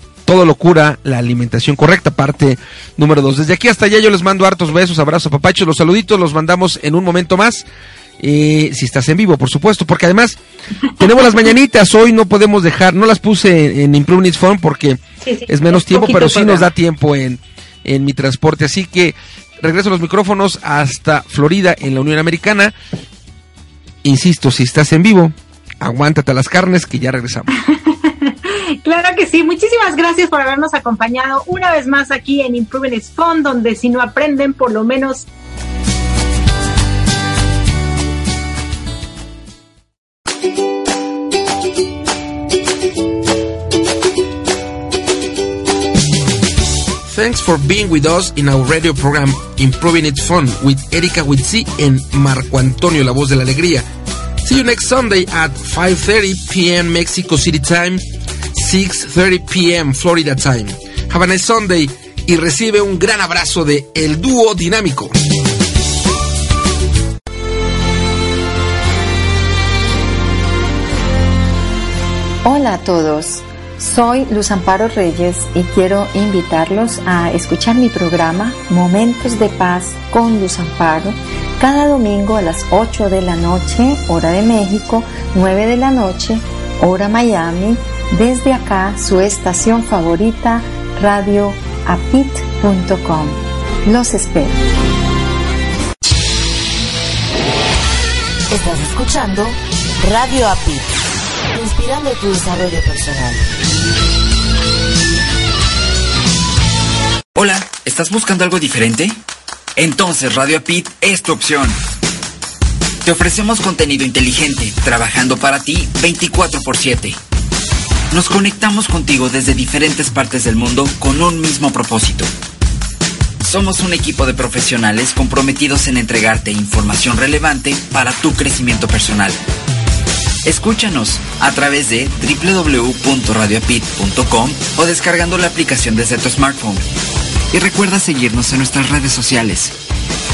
todo locura, la alimentación correcta, parte número dos. Desde aquí hasta allá yo les mando hartos besos, abrazos, papachos, los saluditos los mandamos en un momento más. Eh, si estás en vivo, por supuesto, porque además tenemos las mañanitas, hoy no podemos dejar, no las puse en, Improving Phone porque es menos tiempo, pero sí nos da tiempo en, en mi transporte, así que regreso los micrófonos hasta Florida, en la Unión Americana. Insisto, si estás en vivo, aguántate las carnes que ya regresamos. Claro que sí, muchísimas gracias por habernos acompañado una vez más aquí en Improving Phone, donde si no aprenden, por lo menos Thanks for being with us in our radio program Improving It Fun with Erika Witsi and Marco Antonio, la voz de la alegría. See you next Sunday at 5:30 p.m. Mexico City time, 6:30 p.m. Florida time. Have a Sunday y recibe un gran abrazo de El Dúo Dinámico. Hola a todos. Soy Luz Amparo Reyes y quiero invitarlos a escuchar mi programa Momentos de Paz con Luz Amparo cada domingo a las 8 de la noche, hora de México, 9 de la noche, hora Miami, desde acá su estación favorita, radioapit.com. Los espero. Estás escuchando Radio Apit inspirando tu desarrollo personal. Hola, ¿estás buscando algo diferente? Entonces Radio Apit es tu opción. Te ofrecemos contenido inteligente, trabajando para ti 24 por 7. Nos conectamos contigo desde diferentes partes del mundo con un mismo propósito. Somos un equipo de profesionales comprometidos en entregarte información relevante para tu crecimiento personal. Escúchanos a través de www.radioapit.com o descargando la aplicación desde tu smartphone. Y recuerda seguirnos en nuestras redes sociales.